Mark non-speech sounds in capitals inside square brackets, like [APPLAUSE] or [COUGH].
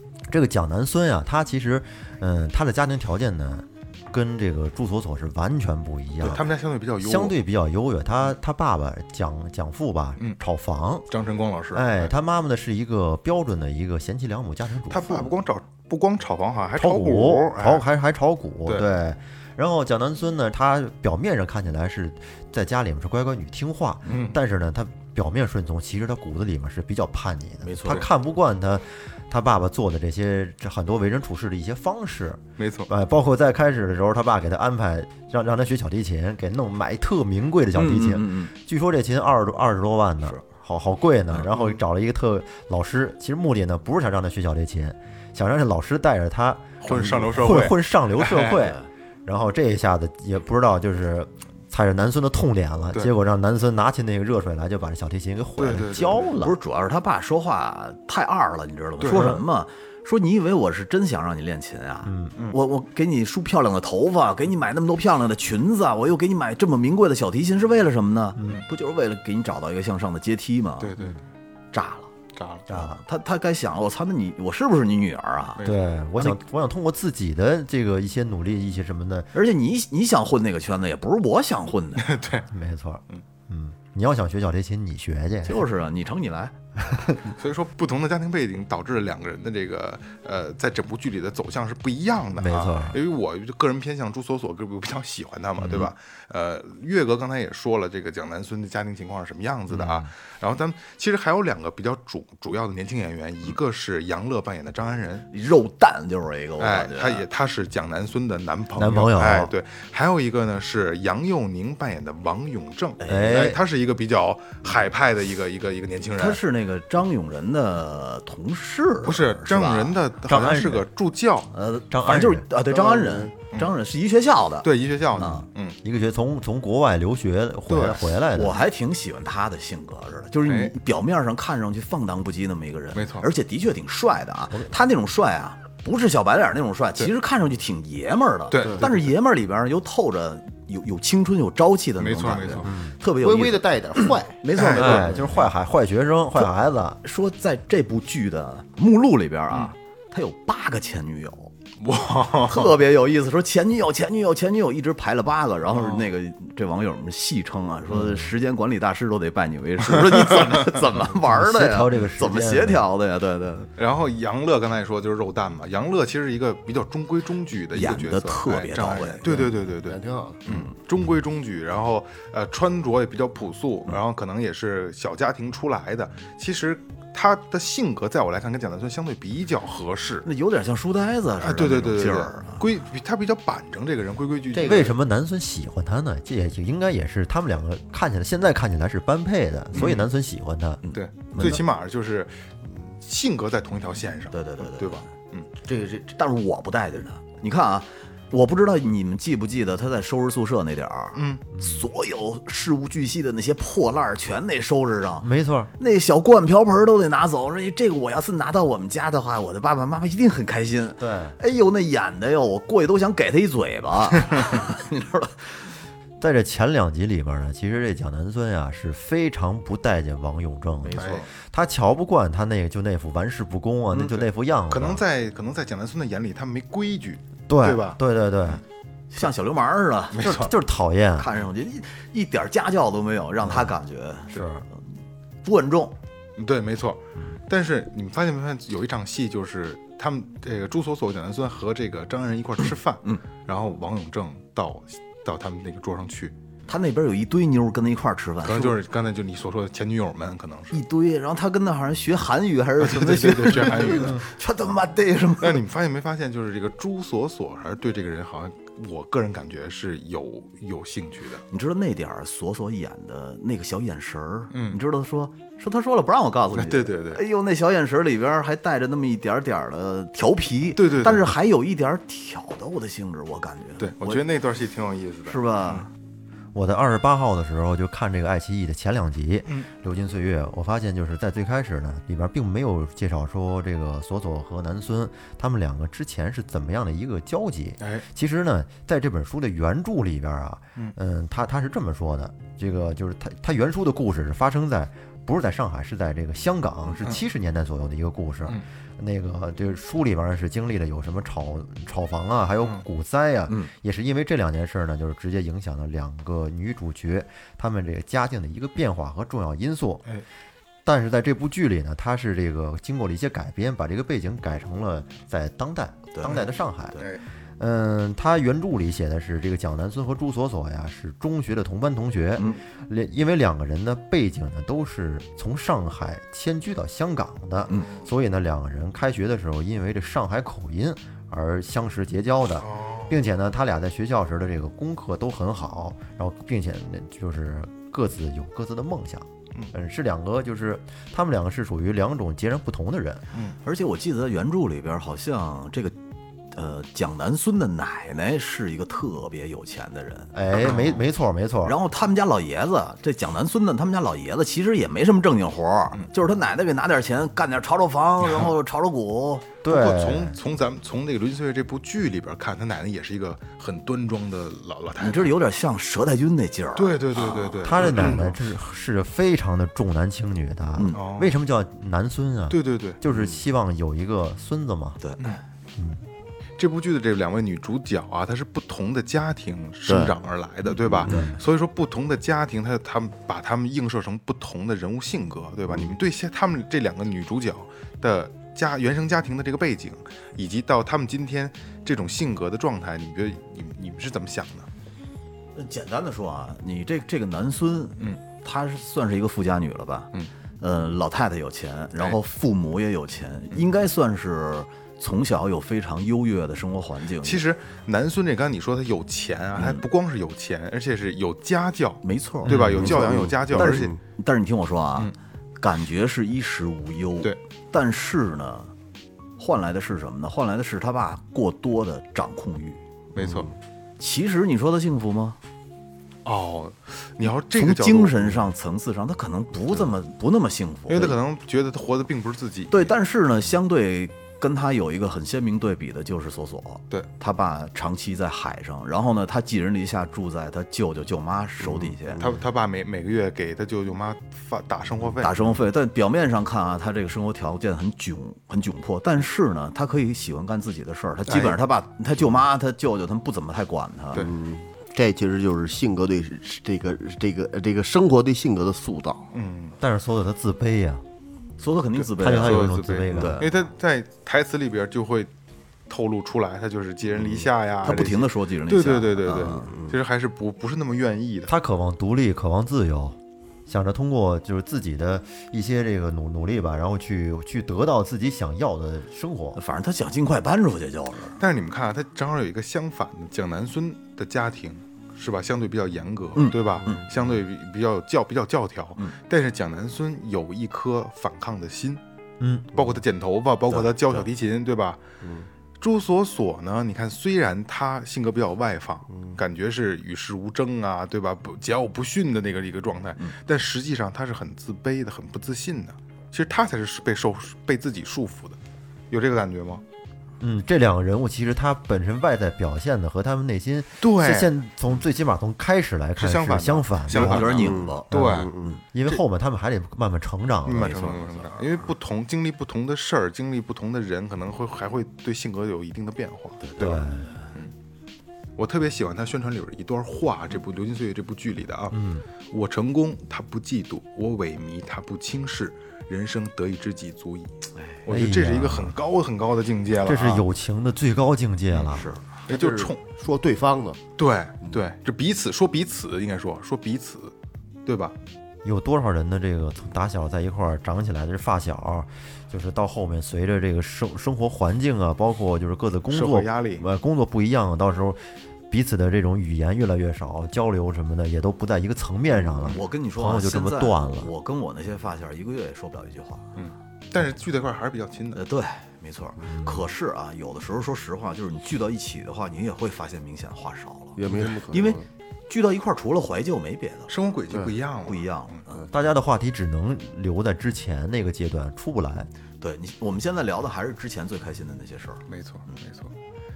这个蒋南孙呀，他其实，嗯，他的家庭条件呢，跟这个朱锁锁是完全不一样对，，他们家相对比较优渥，相对比较优越。他他爸爸蒋蒋父吧嗯，炒房，张晨光老师，哎，他妈妈呢是一个标准的一个贤妻良母家庭主妇，他爸不光炒不光炒房，好像还炒股，炒哎还还炒股，对对。然后蒋南孙呢，他表面上看起来是在家里面是乖乖女听话，嗯但是呢，他表面顺从，其实他骨子里面是比较叛逆的。没错他看不惯他他爸爸做的这些这很多为人处事的一些方式，没错，呃，包括在开始的时候，他爸给他安排让让他学小提琴，给弄买一特名贵的小提琴，嗯嗯据说这琴二十多二十多万呢，好好贵呢。然后找了一个特老师，其实目的呢不是想让他学小提琴，想让这老师带着他混上流社混会，混上流社会哎。然后这一下子也不知道就是踩着南孙的痛点了，对结果让南孙拿起那个热水来就把这小提琴给毁对对了，对浇嗯了不。是，主要是他爸说话太二了，你知道吗？对说什么？说你以为我是真想让你练琴啊？嗯，我我给你梳漂亮的头发，给你买那么多漂亮的裙子，我又给你买这么名贵的小提琴，是为了什么呢？不就是为了给你找到一个向上的阶梯吗？嗯对，对，炸了。炸了，嗯啊，他他该想，哦我操，那你我是不是你女儿啊？对，我想我想通过自己的这个一些努力，一些什么的，而且你你想混那个圈子，也不是我想 [LAUGHS] 混的，没错。嗯，你要想学小提琴，你学去。就是啊，你成你来，所以说不同的家庭背景导致了两个人的这个呃，在整部剧里的走向是不一样的、啊，没错因为我就个人偏向朱锁锁，个我比较喜欢他嘛，对吧？嗯呃，岳哥刚才也说了，这个蒋南孙的家庭情况是什么样子的啊？嗯然后咱们其实还有两个比较主主要的年轻演员，一个是杨乐扮演的张安仁，肉蛋就是一个，我哎感觉，他也他是蒋南孙的男朋友，男朋友哎，对，还有一个呢是杨佑宁扮演的王永正，哎他是一个比较海派的一个一个一个年轻人，他是那个张永仁的同事，不是张永仁吧？的，好张安像仁是个助教，呃，张反正就是安啊，对，张张安安仁，张安仁是一学校的，，嗯对，一学校的啊，嗯，一个学从从国外留学回对回来的，我还挺喜欢他的性格似的，就是哎你表面上看上去放荡不羁那么一个人，没错而且的确挺帅的啊，他那种帅啊。不是小白脸那种帅，其实看上去挺爷们儿的，对对但是爷们儿里边又透着有有青春、有朝气的那没种错感觉，没错特别有微意思微的带一点坏，没错没错，哎哎，就是坏孩坏学生、坏孩子，嗯说在这部剧的目录里边啊，他有八个前女友，哇，特别有意思，说前女友、前女友、前女友一直排了八个，然后那个这网友们戏称啊，说时间管理大师都得拜你为师， [LAUGHS] 说你怎么怎么玩的呀？协调这个时间怎么协调的呀？对对，然后杨乐刚才也说就是肉蛋嘛，杨乐其实是一个比较中规中矩的一个演角得色，特哎别张到爱位玲对对对对对演，挺好的。嗯，中规中矩，然后呃穿着也比较朴素，然后可能也是小家庭出来的。其实他的性格在我来看跟蒋南孙相对比较合适，那有点像书呆子啊，似的对对那种对劲对儿啊，对，规比他比较板正，这个人规规矩矩。为什么南孙喜欢他呢？这也就应该也是他们两个看起来现在看起来是般配的，所以嗯南孙喜欢他。对，最起码就是嗯性格在同一条线上，对对对啊对对吧？嗯，这个这，但是我不待见他。你看啊，我不知道你们记不记得他在收拾宿舍那点儿，嗯，所有事无巨细的那些破烂儿全得收拾上，没错，那小锅碗瓢盆都得拿走。这这个我要是拿到我们家的话，我的爸爸妈妈一定很开心。对哎呦，那演的哟，我过去都想给他一嘴巴， [LAUGHS] 你知道吧？在这前两集里边呢，其实这蒋南孙呀、是非常不待见王永正的，没哎他瞧不惯他那个就那副玩世不恭啊，那就那副样子，嗯可能在可能在蒋南孙的眼里，他没规矩，对对吧嗯对对对，像小流氓似的，就是就是讨厌，看上去一一点家教都没有，让他感觉是不稳重。对，没错。但是你们发现没发现有一场戏，就是他们这个朱锁锁、蒋南孙和这个张安仁一块儿吃饭，嗯，然后王永正到到他们那个桌上去，他那边有一堆妞儿跟他一块儿吃饭可，能就是刚才就你所说的前女友们，可能是一堆，然后他跟那好像学韩语还是什么 [LAUGHS] 对学对对，学韩语的。全他妈的什么？但你们发现没发现，就是这个朱锁锁还是对这个人好像，我个人感觉是有有兴趣的。你知道那点儿索索演的那个小眼神儿，嗯，你知道他说说他说了不让我告诉你， [LAUGHS] 对对对哎呦那小眼神儿里边儿还带着那么一点儿点儿的调皮，对对对但是还有一点儿挑逗的性质，我感觉，对，我我觉得嗯那段戏挺有意思的。是吧？我在二十八号的时候就看这个爱奇艺的前两集嗯《流金岁月》，我发现就是在最开始呢，里边并没有介绍说这个索索和南孙他们两个之前是怎么样的一个交集。哎，其实呢，在这本书的原著里边啊，嗯，他他是这么说的，这个就是他他原书的故事是发生在不是在上海，是在这个香港，是七十年代左右的一个故事。那个就是书里边是经历了有什么炒炒房啊，还有股灾啊，也是因为这两件事呢，就是直接影响了两个女主角她们这个家境的一个变化和重要因素。哎但是在这部剧里呢，它是这个经过了一些改编，把这个背景改成了在当代对当代的上海。哎，嗯，他原著里写的是这个蒋南孙和朱锁锁呀是中学的同班同学，两因为两个人的背景呢都是从上海迁居到香港的，所以呢两个人开学的时候因为这上海口音而相识结交的，哦并且呢他俩在学校时的这个功课都很好，然后并且呢就是各自有各自的梦想。嗯，是两个，就是他们两个是属于两种截然不同的人。而且我记得在原著里边儿好像这个。呃，蒋南孙的奶奶是一个特别有钱的人，哎，没没错没哦错。然后他们家老爷子，这蒋南孙子，他们家老爷子其实也没什么正经活儿，嗯就是他奶奶给拿点钱干点炒 [LAUGHS] 炒房，然后炒炒股。不对，过从从咱们从那个《流金岁月》这部剧里边看，他奶奶也是一个很端庄的老老太你太。这有点像佘太君那劲儿，，啊对对对对对，他这奶奶是是非常的重男轻女的，嗯啊哦为什么叫男孙啊？对嗯对对，就是希望有一个孙子嘛。这部剧的这两位女主角啊，她是不同的家庭生长而来的，对吧？所以说不同的家庭，她她们把她们映射成不同的人物性格，对吧？你们对现她们这两个女主角的家原生家庭的这个背景，以及到她们今天这种性格的状态，你觉得你们你们是怎么想的？简单的说啊，你这这个南孙，嗯，她是算是一个富家女了吧？嗯，哎呃，老太太有钱，然后父母也有钱，应该算是从小有非常优越的生活环境。其实南孙这刚才你说他有钱啊，他不光是有钱，而且是有家教，没错，对吧？有教养，有家教，而且嗯但是你听嗯我说啊，感觉是衣食无忧，对，但是呢，换来的是什么呢？换来的是他爸过多的掌控欲。没错。其实你说他幸福吗？哦，你要是这个从角度精，神上层次上，他可能不这么不那么幸福，因为他可能觉得他活的并不是自己，对，但是呢，相对跟他有一个很鲜明对比的就是索索，对，他爸长期在海上，然后呢，他寄人篱下住在他舅舅舅妈手底下，他他爸每每个月给他舅舅妈发打生活费，打生活费。但表面上看啊，他这个生活条件很窘很窘迫，但是呢，他可以喜欢干自己的事儿。他基本上他爸、他舅妈、他舅舅他们不怎么太管他。哎对这其实就是性格对这个这个这个生活对性格的塑造。嗯但是索索他自卑啊呀、索索肯定自卑他就啊，他有一种自自卑卑感。因为他在台词里边就会透露出来，他就是寄人篱下呀，嗯他不停的说寄人啊篱这下。嗯些，对对对对对，其实还是不不是那么愿意的，他渴望独立，渴望自由，想着通过就是自己的一些这个努努力吧，然后去去得到自己想要的生嗯活。反正他想尽快搬出去就是。但是你们看啊，他正好有一个相反的蒋南孙的家庭，是吧？相对比较严格，对吧？相对比比较有教比较教条，但是蒋南孙有一颗反抗的心，嗯，包括他剪头发，包括他教小提琴，对吧？朱锁锁呢？你看，虽然他性格比较外放，感觉是与世无争啊，对吧？不桀骜不驯的那个一个状态，但实际上他是很自卑的，很不自信的。其实他才是被受被自己束缚的，有这个感觉吗？嗯，这两个人物其实他本身外在表现的和他们内心对是现从最起码从开始来看是相反的相反的，啊相反有点拧巴。对，因为后面他们还得慢慢成长嗯明白嘛。成长明白成长，因为不同经历不同的事儿，经历不同的人，可能会还会对性格有一定的变化，对吧？嗯，我特别喜欢他宣传里边一段话，这部《流金岁月》这部剧里的啊，嗯，我成功他不嫉妒，我萎靡他不轻视，人生得一知己足矣。我觉得这是一个很高很高的境界了、啊，这是友情的最高境界了。是，是，嗯就冲说对方的，对对，这彼此说彼此，应该说说彼此，对吧？有多少人的这个从打小在一块儿长起来的发小，就是到后面随着这个生生活环境啊，包括就是各自工社作会压力呃，工作不一样，到时候彼此的这种语言越来越少，交流什么的也都不在一个层面上了。我跟你说啊，朋友就这么现在断了。我跟我那些发小一个月也说不了一句话。但是聚在一块儿还是比较亲的，呃，对，没错。嗯可是啊，有的时候说实话，就是你聚到一起的话，你也会发现明显话少嗯了，也没什么可因为聚到一块儿除了怀旧没别的了，生活轨迹不一样了，不一样了。嗯，大家的话题只能留在之前那个阶段，出不来。对你，我们现在聊的还是之前最开心的那些事儿。没错，没错。